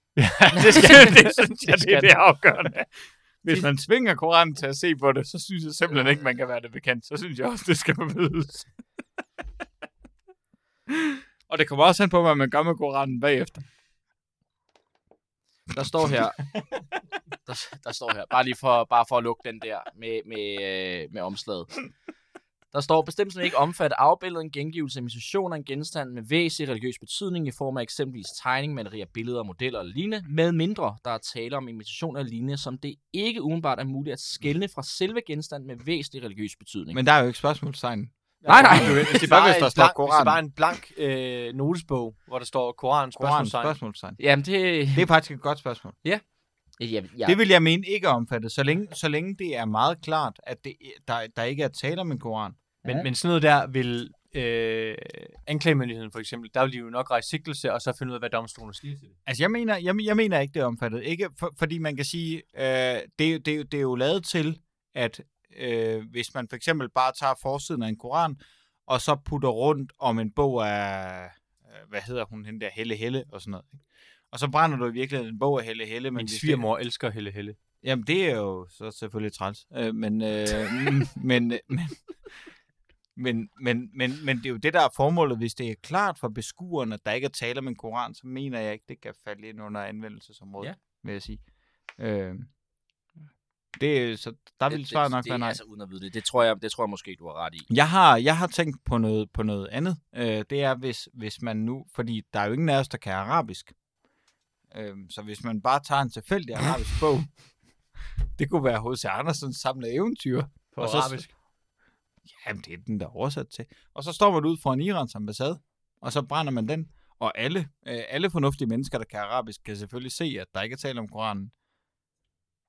det skal det. synes jeg, det er det afgørende. Hvis man svinger koranen til at se på det, så synes jeg simpelthen ikke, man kan være det bekendt. Så synes jeg også, det skal forbydes. og det kommer også an på, hvad man gør med koranen bagefter. Der står her. der, der står her. Bare lige for, bare for at lukke den der med, med, øh, med omslaget. Der står, bestemmelsen vil ikke omfatter afbilledet, en gengivelse af missioner, en genstand med væsentlig religiøs betydning i form af eksempelvis tegning, malerier, billeder, modeller og lignende, med mindre der er tale om imitationer og lignende, som det ikke umiddelbart er muligt at skelne fra selve genstanden med væsentlig religiøs betydning. Men der er jo ikke spørgsmålstegn. nej, nej. Hvis det Hvad bare hvis er der en står blank, hvis Koran? det bare er en blank øh, notesbog, hvor der står Koran, koran, spørgsmålstegn. spørgsmålstegn. Jamen, det... Det er faktisk et godt spørgsmål. Jamen, Ja. jeg, Det vil jeg mene ikke er omfattet, så længe, så længe det er meget klart, at det, der, der ikke er tale om en koran. Men, men sådan noget der vil øh, anklagemyndigheden for eksempel, der vil de jo nok rejse sigtelse, og så finde ud af, hvad domstolen siger til det. Altså, jeg mener, jeg, jeg mener ikke, det er omfattet. Ikke for, fordi man kan sige, øh, det, er jo- det, er jo- det er jo lavet til, at øh, hvis man for eksempel bare tager forsiden af en koran, og så putter rundt om en bog af, øh, hvad hedder hun, hende der, Helle Helle og sådan noget. ikke? Og så brænder du i virkeligheden en bog af Helle Helle. Men Min hvis det- svigermor elsker Helle Helle. Jamen, det er jo så selvfølgelig træls. Øh, men, øh, mm, men, øh, men, men, men, men, men det er jo det, der er formålet. Hvis det er klart for beskueren, at der ikke er tale om en koran, så mener jeg ikke, det kan falde ind under anvendelsesområdet, Ja. ja. vil jeg sige. Øh, det, er- så der vil svaret nok det, være nej. Altså, uden at vide det. Det tror jeg, det tror jeg måske, du har ret i. Jeg har, jeg har tænkt på noget, på noget andet. Øh, det er, hvis, hvis man nu... Fordi der er jo ingen af os, der kan arabisk. Øh, så hvis man bare tager en tilfældig arabisk bog, det kunne være H.C. Andersens samlede eventyr. På Og så- arabisk. Jamen, det er den, der er oversat til. Og så står man ud foran Irans ambassade, og så brænder man den. Og alle, øh, alle fornuftige mennesker, der kan arabisk, kan selvfølgelig se, at der ikke er tale om Koranen.